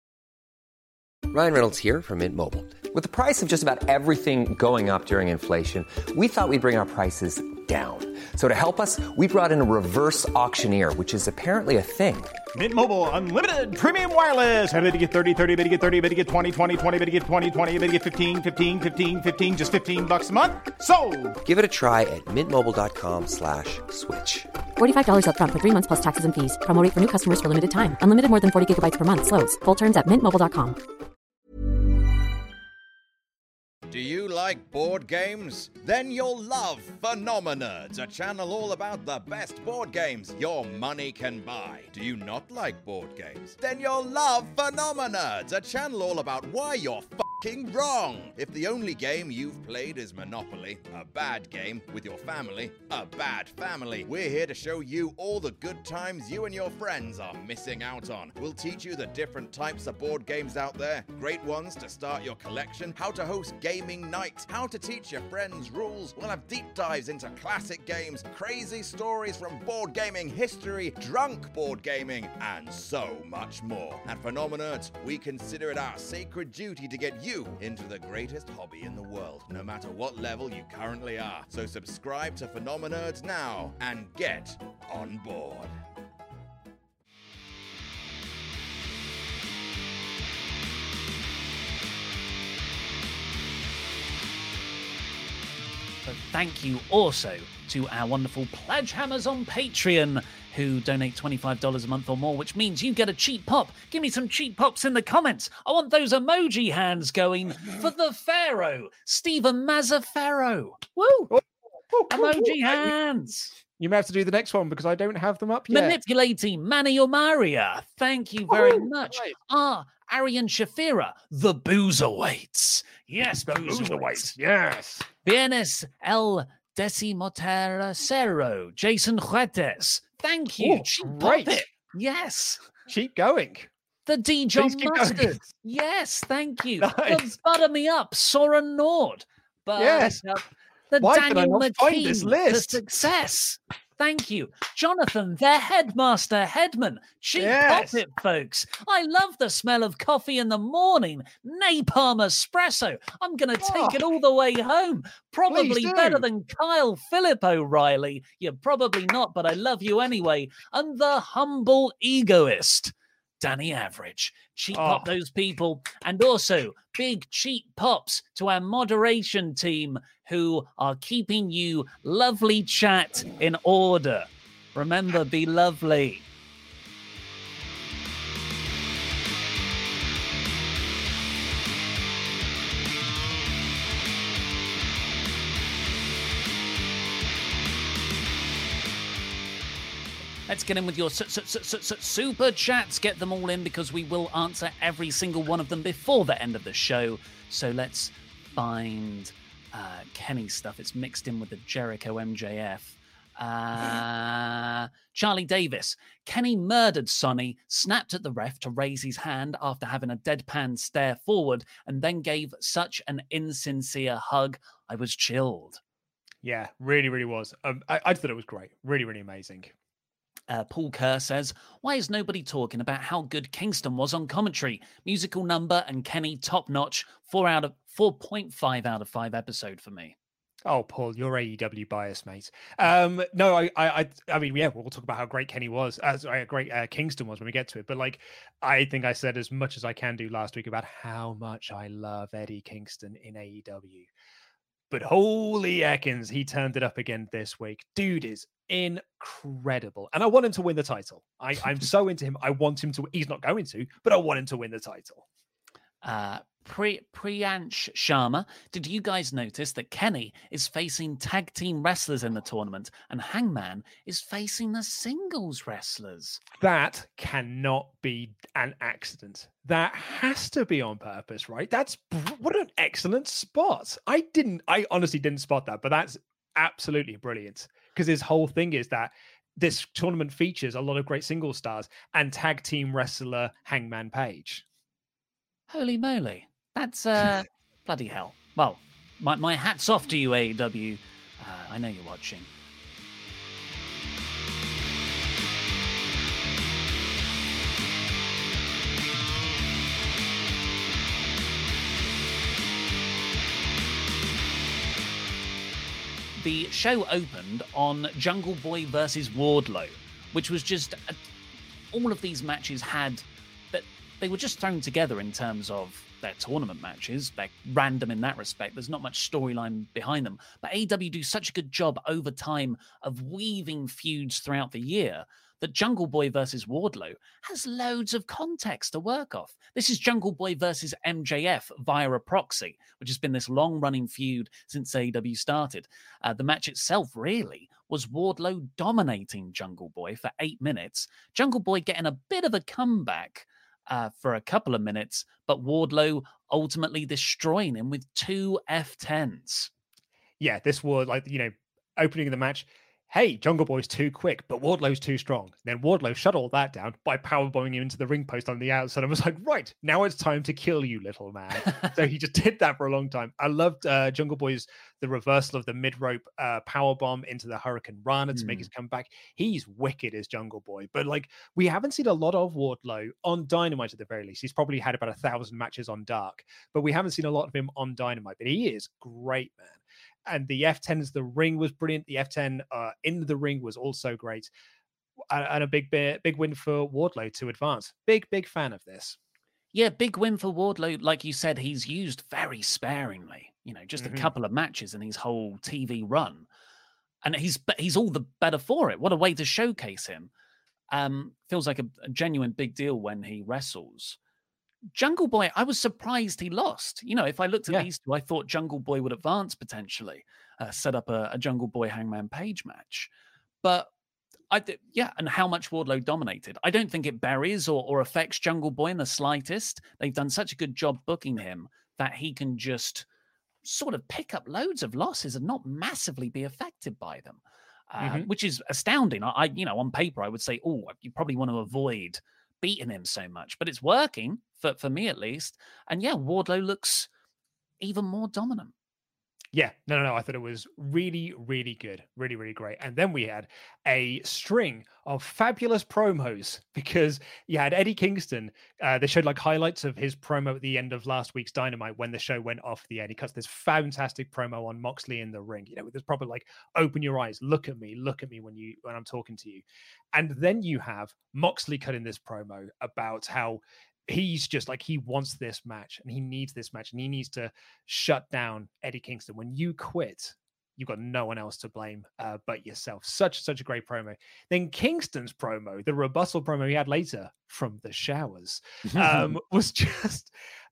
Ryan Reynolds here from Mint Mobile. With the price of just about everything going up during inflation, we thought we'd bring our prices down. So to help us, we brought in a reverse auctioneer, which is apparently a thing. Mint Mobile unlimited premium wireless. Ready to get 30, 30, bit to get 30, bit to get 20, 20, 20, bit to get 20, 20, bit to get 15, 15, 15, 15 just 15 bucks a month. So, Give it a try at mintmobile.com slash switch. $45 upfront for three months plus taxes and fees. Promo for new customers for limited time. Unlimited more than 40 gigabytes per month. Slows. Full terms at mintmobile.com. Do you like board games? Then you'll love Phenomenerds, a channel all about the best board games your money can buy. Do you not like board games? Then you'll love Phenomenerds, a channel all about why you're wrong. If the only game you've played is Monopoly, a bad game with your family, a bad family, we're here to show you all the good times you and your friends are missing out on. We'll teach you the different types of board games out there, great ones to start your collection, how to host gaming nights, how to teach your friends rules. We'll have deep dives into classic games, crazy stories from board gaming history, drunk board gaming, and so much more. At Phenomenerds, we consider it our sacred duty to get you into the greatest hobby in the world, no matter what level you currently are. So subscribe to Phenomenerds now and get on board. But thank you also to our wonderful pledge hammers on Patreon who donate $25 a month or more, which means you get a cheap pop. Give me some cheap pops in the comments. I want those emoji hands going for the Pharaoh, Stephen Mazzaferro. Woo! Emoji hands. You may have to do the next one because I don't have them up yet. Manipulating Manny Omaria. Thank you very Oh, much. right. Ah, Arian Shafira, the Boozer Boozerweights. Yes, the Boozerweights, yes. Bienes El Decimotercero, Jason Juetes. Thank you. Oh, Cheap great. Puppet. Yes. Keep going. The D. John Please keep going. Mustard. Yes, thank you. The Butter Me Up, Soren Nord. Butter Yes. Uh, the Why Daniel not find this list? to success. Thank you. Jonathan, their headmaster, headman. Cheap Yes. Puppet, folks. I love the smell of coffee in the morning. Napalm espresso. I'm going to take Oh. it all the way home. Probably better than Kyle Philip O'Reilly. You're probably not, but I love you anyway. And the humble egoist. Danny Average. Cheap pop Oh. those people. And also big cheap pops to our moderation team who are keeping you lovely chat in order. Remember, be lovely. Let's get in with your su- su- su- su- su- super chats. Get them all in because we will answer every single one of them before the end of the show. So let's find uh, Kenny's stuff. It's mixed in with the Jericho MJF. Uh, Charlie Davis. Kenny murdered Sonny, snapped at the ref to raise his hand after having a deadpan stare forward, and then gave such an insincere hug. I was chilled. Yeah, really, really was. Um, I, I thought it was great. Really, really amazing. Uh, Paul Kerr says, Why is nobody talking about how good Kingston was on commentary? Musical number and Kenny top notch. Four out of 4.5 out of five episode for me. Oh, Paul, you're AEW bias, mate. Um, no, I, I, I mean, yeah, we'll talk about how great Kenny was, as uh, great uh, Kingston was when we get to it. But like, I think I said as much as I can do last week about how much I love Eddie Kingston in AEW. But holy Ekins, he turned it up again this week. Dude is incredible. And I want him to win the title. I, I'm so into him. I want him to, he's not going to, but I want him to win the title. Uh, Pri- Priyansh Sharma, did you guys notice that Kenny is facing tag team wrestlers in the tournament and Hangman is facing the singles wrestlers? That cannot be an accident. That has to be on purpose, right? That's what an excellent spot. I didn't, I honestly didn't spot that, but that's absolutely brilliant because his whole thing is that this tournament features a lot of great single stars and tag team wrestler Hangman Page. Holy moly. That's uh, bloody hell. Well, my, my hat's off to you, AEW. Uh, I know you're watching. The show opened on Jungle Boy versus Wardlow, which was just a, all of these matches had that they were just thrown together in terms of their tournament matches. They're random in that respect. There's not much storyline behind them. But AEW do such a good job over time of weaving feuds throughout the year that Jungle Boy versus Wardlow has loads of context to work off. This is Jungle Boy versus MJF via a proxy, which has been this long running feud since AEW started. Uh, the match itself really was Wardlow dominating Jungle Boy for eight minutes, Jungle Boy getting a bit of a comeback. Uh, for a couple of minutes, but Wardlow ultimately destroying him with two F10s. Yeah, this was like, you know, opening the match hey, Jungle Boy's too quick, but Wardlow's too strong. Then Wardlow shut all that down by powerbombing him into the ring post on the outside and was like, right, now it's time to kill you, little man. so he just did that for a long time. I loved uh, Jungle Boy's the reversal of the mid rope uh, power bomb into the hurricanrana to mm. make his comeback. He's wicked as Jungle Boy, but like we haven't seen a lot of Wardlow on Dynamite at the very least. He's probably had about a thousand matches on Dark, but we haven't seen a lot of him on Dynamite. But he is great, man and the F10s, the ring was brilliant. The F10 uh, in the ring was also great, and, a big big win for Wardlow to advance. Big big fan of this. Yeah, big win for Wardlow. Like you said, he's used very sparingly. You know, just mm-hmm. a couple of matches in his whole TV run, and he's he's all the better for it. What a way to showcase him. Um, feels like a, a genuine big deal when he wrestles. Jungle Boy, I was surprised he lost. You know, if I looked at yeah. these two, I thought Jungle Boy would advance potentially, uh, set up a, a, Jungle Boy Hangman Page match. But I th- yeah, and how much Wardlow dominated. I don't think it buries or, or affects Jungle Boy in the slightest. They've done such a good job booking him that he can just sort of pick up loads of losses and not massively be affected by them. Uh, mm-hmm. Which is astounding. I, I, you know, on paper, I would say, oh, you probably want to avoid beating him so much, but it's working for, for me at least. And yeah, Wardlow looks even more dominant. Yeah, no, no, no. I thought it was really, really good. Really, really great. And then we had a string of fabulous promos because you had Eddie Kingston. Uh, they showed like highlights of his promo at the end of last week's Dynamite when the show went off the air. He cuts this fantastic promo on Moxley in the ring, you know, with this proper like, open your eyes, look at me, look at me when you when I'm talking to you. And then you have Moxley cutting this promo about how he's just like he wants this match and he needs this match and he needs to shut down Eddie Kingston. When you quit, you've got no one else to blame uh, but yourself. Such such a great promo. Then Kingston's promo, the rebuttal promo he had later from the showers, um, was just